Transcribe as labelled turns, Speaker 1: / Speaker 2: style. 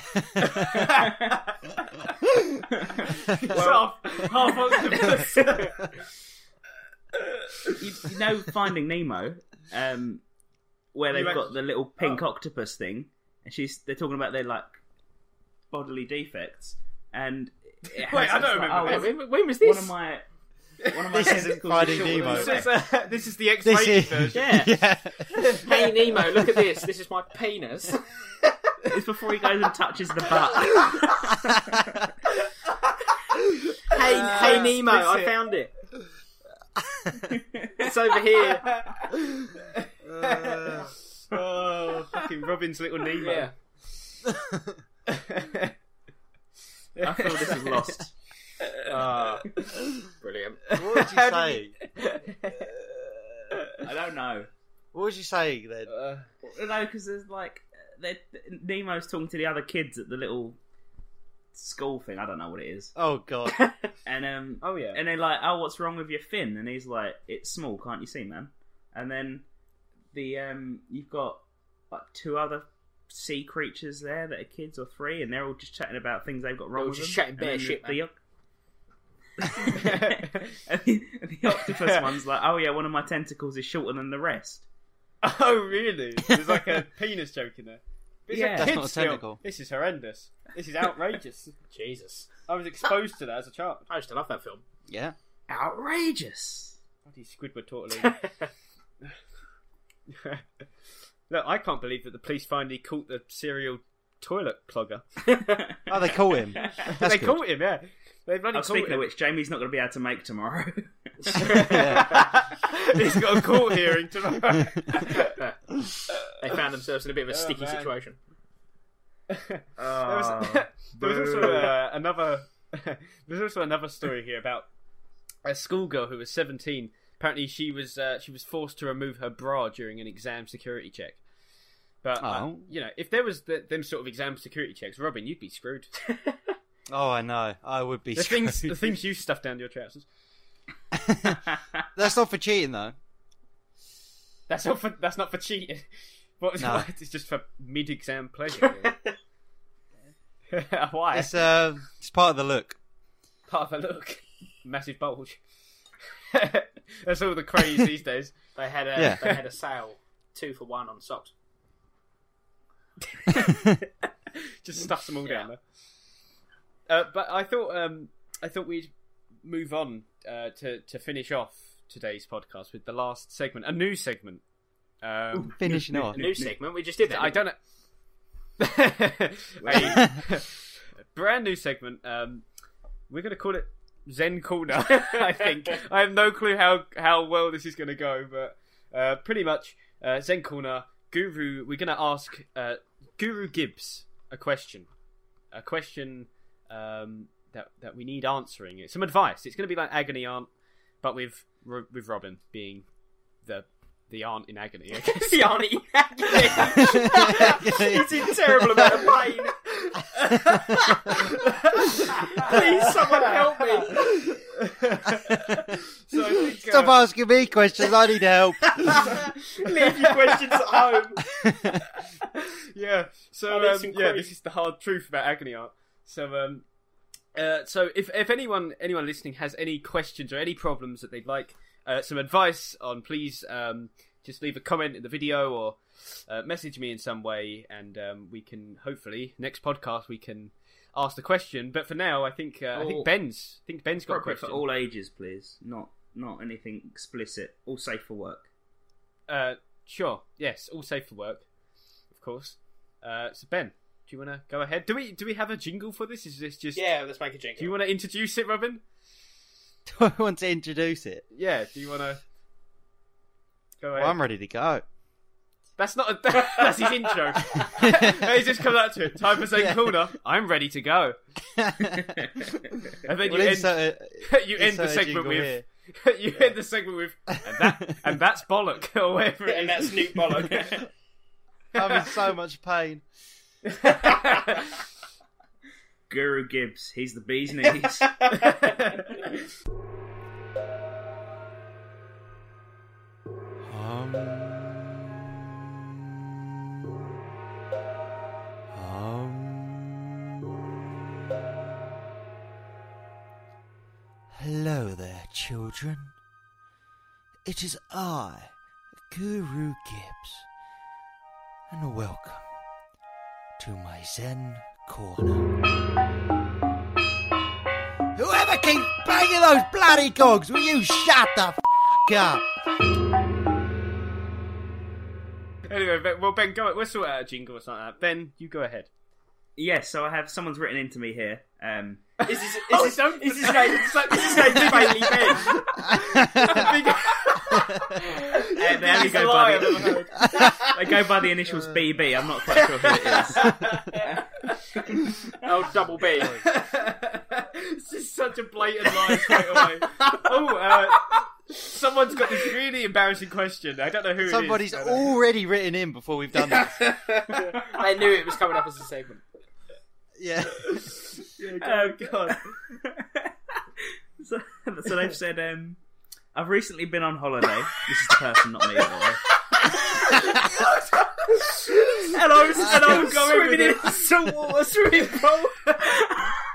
Speaker 1: Well, half, half octopus.
Speaker 2: you, you know Finding Nemo, um, where they've
Speaker 1: You
Speaker 2: got
Speaker 1: act-
Speaker 2: the little pink
Speaker 1: Oh.
Speaker 2: octopus thing, and she's they're talking about their like bodily defects, and it
Speaker 1: Wait, I
Speaker 2: has-
Speaker 1: don't
Speaker 2: it's like,
Speaker 1: remember
Speaker 2: oh,
Speaker 1: this.
Speaker 3: When, when was
Speaker 2: One
Speaker 3: this?
Speaker 2: of my one of my
Speaker 4: This isn't
Speaker 2: tentacles
Speaker 4: Finding
Speaker 2: shorter than
Speaker 4: Nemo.
Speaker 2: the
Speaker 1: this, is,
Speaker 2: rest.
Speaker 1: uh, this is the
Speaker 4: this
Speaker 1: X-rated
Speaker 4: is
Speaker 1: version.
Speaker 2: Yeah.
Speaker 4: yeah.
Speaker 3: Hey Nemo, look at this. This is my penis.
Speaker 2: It's before he goes and touches the butt.
Speaker 3: Hey, hey Nemo, I
Speaker 1: explicit.
Speaker 3: found it. it's over here.
Speaker 1: Oh, fucking Robin's little Nemo.
Speaker 3: Yeah.
Speaker 2: I feel
Speaker 1: Oh,
Speaker 2: this is lost.
Speaker 3: Ah, brilliant.
Speaker 4: What was you
Speaker 1: How did
Speaker 4: saying?
Speaker 2: I don't know.
Speaker 4: What was you saying then?
Speaker 1: Uh,
Speaker 2: No, because there's like they're- Nemo's talking to the other kids at the little school thing. I don't know what it is,
Speaker 4: Oh god.
Speaker 2: and um,
Speaker 1: oh yeah.
Speaker 2: and they're like, "Oh, what's wrong with your fin?" And he's like, "It's small, can't you see, man?" And then the um, you've got like two other sea creatures there that are kids or three, and they're all just chatting about things they've got wrong
Speaker 3: all
Speaker 2: with
Speaker 3: just
Speaker 2: them.
Speaker 3: chatting
Speaker 2: And then
Speaker 3: bare shit,
Speaker 2: the, the- and the, and the octopus one's like, "Oh yeah, one of my tentacles is shorter than the rest."
Speaker 1: Oh, really? There's like a penis joke in there. It's
Speaker 2: Yeah.
Speaker 1: a
Speaker 2: That's
Speaker 1: kid's
Speaker 4: not a
Speaker 1: still.
Speaker 4: tentacle.
Speaker 1: This is horrendous. This is outrageous.
Speaker 3: Jesus,
Speaker 1: I was exposed to that as a child.
Speaker 3: I used to love that film.
Speaker 4: Yeah.
Speaker 2: Outrageous.
Speaker 1: Bloody Squidward tortellini. Look, I can't believe that the police finally caught the serial toilet plugger.
Speaker 4: Oh, they caught him. That's
Speaker 1: they
Speaker 4: good.
Speaker 1: caught him, yeah. They bloody
Speaker 2: Oh,
Speaker 1: caught
Speaker 2: speaking
Speaker 1: him.
Speaker 2: of which, Jamie's not going to be able to make tomorrow.
Speaker 1: He's got a court hearing tomorrow.
Speaker 3: They found themselves in a bit of a sticky
Speaker 1: man.
Speaker 3: situation.
Speaker 1: There
Speaker 3: Ah.
Speaker 1: was, there was also uh, another. There's also another story here about a schoolgirl who was 17. Apparently, she was uh, she was forced to remove her bra during an exam security check. But uh,
Speaker 4: Oh.
Speaker 1: you know, if there was th them sort of exam security checks, Robin, you'd be screwed.
Speaker 4: Oh, I know. I would be.
Speaker 1: The things the
Speaker 4: screwed.
Speaker 1: things you stuff down your trousers.
Speaker 4: That's not for cheating though.
Speaker 1: That's not for that's not for cheating. But
Speaker 4: No.
Speaker 1: it's just for mid-exam pleasure. really. Why?
Speaker 4: It's uh, it's part of the look.
Speaker 1: Part of a look. Massive bulge. that's all the craze these days.
Speaker 3: They had a
Speaker 4: Yeah.
Speaker 3: they had a sale, two for one on socks.
Speaker 1: just stuffs them all down
Speaker 3: Yeah.
Speaker 1: there. Uh, but I thought um, I thought we'd move on uh, to to finish off today's podcast with the last segment, a new segment. Um,
Speaker 4: Finishing off.
Speaker 3: A new segment. We just did that.
Speaker 1: I
Speaker 3: didn't
Speaker 1: don't know. a brand new segment. Um, we're going to call it Zen Corner. I think I have no clue how how well this is going to go, but uh, pretty much uh, Zen Corner Guru. We're going to ask uh, Guru Gibbs a question, a question um, that that we need answering. It's some advice. It's going to be like agony aunt, but with Ro- with Robin being the the aunt in agony. I guess.
Speaker 3: we? Yanni, he's in terrible amount of pain. Please, someone help me.
Speaker 1: so I think,
Speaker 4: Stop
Speaker 1: uh,
Speaker 4: asking me questions. I need help.
Speaker 3: Leave your questions at home.
Speaker 1: yeah. So
Speaker 3: I need
Speaker 1: um,
Speaker 3: some
Speaker 1: yeah,
Speaker 3: cream.
Speaker 1: this is the hard truth about agony art. So um, uh, so if if anyone anyone listening has any questions or any problems that they'd like uh, some advice on, please um, just leave a comment in the video or uh, message me in some way, and um, we can hopefully next podcast we can ask the question. But for now, I think uh, I
Speaker 2: Oh.
Speaker 1: think Ben's I think Ben's got a
Speaker 2: Appropriate
Speaker 1: question.
Speaker 2: for all ages, please. Not not anything explicit. All safe for work.
Speaker 1: Uh, sure. Yes. All safe for work, of course. Uh, so Ben, do you want to go ahead? Do we do we have a jingle for this? Is this just?
Speaker 3: Yeah, let's make a jingle.
Speaker 1: Do you want to introduce it, Robin?
Speaker 4: Do I want to introduce it?
Speaker 1: Yeah. Do you want to? Go ahead.
Speaker 4: Well, I'm ready to go.
Speaker 1: That's not. A... That's his intro. he just comes out to it. Time for saying
Speaker 4: Yeah.
Speaker 1: corner. I'm ready to go. And then
Speaker 4: Well,
Speaker 1: you end.
Speaker 4: insert a-
Speaker 1: you end the
Speaker 4: insert a
Speaker 1: segment
Speaker 4: jingle
Speaker 1: with.
Speaker 4: here.
Speaker 1: you end the segment with. And that. And that's bollock or whatever. it
Speaker 3: And
Speaker 1: is.
Speaker 3: that's Newt Bollock.
Speaker 4: I'm in so much pain.
Speaker 2: Guru Gibbs, he's the bee's knees.
Speaker 4: Um. Um. Hello there, children. It is I, Guru Gibbs, and welcome to my Zen corner. Whoever keeps banging those bloody cogs, will you shut the f up?
Speaker 1: anyway, ben, well, Ben, go. We'll sort out a jingle or something like that. Ben, you go ahead.
Speaker 2: yeah, so I have someone's written into me here. Um,
Speaker 3: Is this, is
Speaker 1: Oh,
Speaker 3: this,
Speaker 1: don't-
Speaker 3: is this name, is this name Bailey Ben?
Speaker 2: uh, they only
Speaker 3: He's a
Speaker 2: go
Speaker 3: liar,
Speaker 2: by
Speaker 3: I've
Speaker 2: the,
Speaker 3: heard.
Speaker 2: they go by the initials BB. I'm not quite sure who it is.
Speaker 3: Oh, double B.
Speaker 1: this is such a blatant lie straight away. oh, uh, someone's got this really embarrassing question. I don't know who
Speaker 4: Somebody's
Speaker 1: it is. Oh,
Speaker 4: already written in before we've done this.
Speaker 3: I knew it was coming up as a segment.
Speaker 4: Yeah.
Speaker 1: Oh, God.
Speaker 2: so, so they've said, um, I've recently been on holiday. This is the person, not me. by the way.
Speaker 3: And I was, and I
Speaker 1: I'm
Speaker 3: was
Speaker 1: going with
Speaker 3: swimming in
Speaker 1: it.
Speaker 3: the salt water swimming pool.